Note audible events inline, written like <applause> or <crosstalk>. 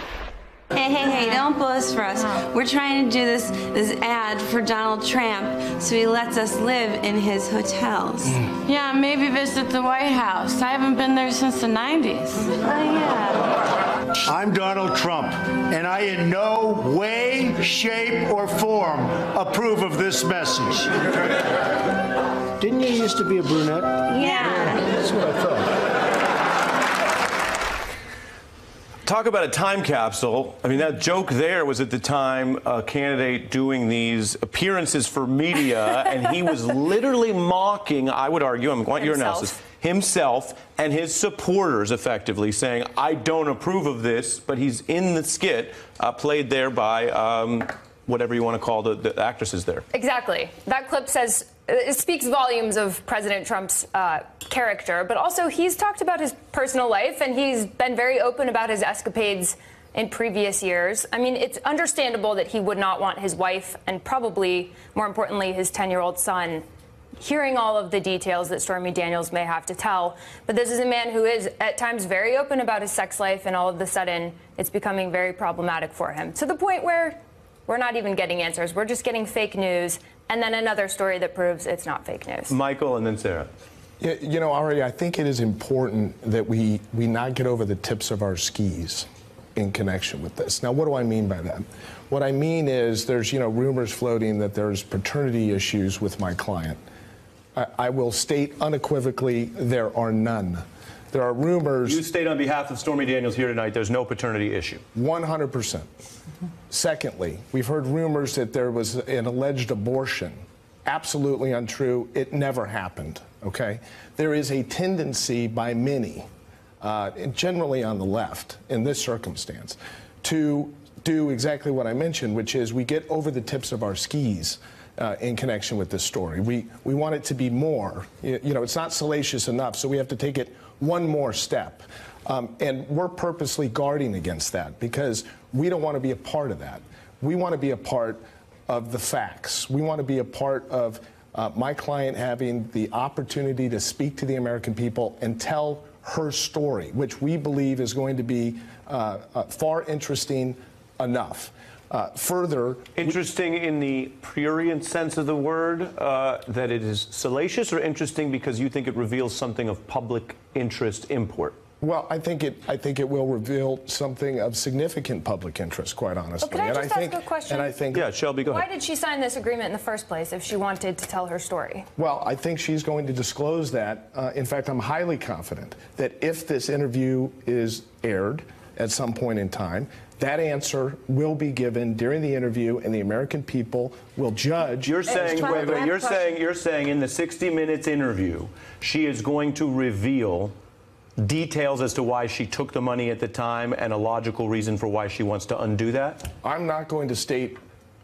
Hey, hey, hey, don't boast for us. Oh. We're trying to do this this ad for Donald Trump so he lets us live in his hotels. Mm. Yeah, maybe visit the White House. I haven't been there since the 90s. Oh, yeah. I'm Donald Trump, and I in no way, shape, or form approve of this message. Didn't you used to be a brunette? Yeah. That's what I thought. Talk about a time capsule. I mean, that joke there was at the time a candidate doing these appearances for media, <laughs> and he was literally mocking, I would argue, I want your analysis, himself and his supporters effectively saying, I don't approve of this, but he's in the skit, uh, played there by um, whatever you want to call the, the actresses there. Exactly. That clip says it speaks volumes of President Trump's uh, character, but also he's talked about his personal life and he's been very open about his escapades in previous years. I mean, it's understandable that he would not want his wife and probably, more importantly, his 10 year old son hearing all of the details that Stormy Daniels may have to tell. But this is a man who is at times very open about his sex life, and all of a sudden it's becoming very problematic for him to the point where we're not even getting answers. We're just getting fake news and then another story that proves it's not fake news. Michael and then Sarah. Yeah, You know, Ari, I think it is important that we, we not get over the tips of our skis in connection with this. Now, what do I mean by that? What I mean is there's, you know, rumors floating that there's paternity issues with my client. I, I will state unequivocally there are none. There are rumors. You state on behalf of Stormy Daniels here tonight there's no paternity issue. 100%. Secondly, we've heard rumors that there was an alleged abortion. Absolutely untrue. It never happened, okay? There is a tendency by many, uh, generally on the left in this circumstance, to do exactly what I mentioned, which is we get over the tips of our skis. Uh, in connection with this story, we we want it to be more. You, you know, it's not salacious enough, so we have to take it one more step. Um, and we're purposely guarding against that because we don't want to be a part of that. We want to be a part of the facts. We want to be a part of uh, my client having the opportunity to speak to the American people and tell her story, which we believe is going to be uh, uh, far interesting enough. Uh, further, Interesting in the prurient sense of the word, uh, that it is salacious, or interesting because you think it reveals something of public interest import? well, I think it. I think it will reveal something of significant public interest, quite honestly. Can I and just I think, ask a question? And I think. Yeah, Shelby, go Why ahead. did she sign this agreement in the first place if she wanted to tell her story? Well, I think she's going to disclose that. Uh, in fact, I'm highly confident that if this interview is aired at some point in time, that answer will be given during the interview, and the American people will judge. You're saying, wait, wait, you're question. saying, you're saying in the 60 Minutes interview, she is going to reveal details as to why she took the money at the time and a logical reason for why she wants to undo that? I'm not going to state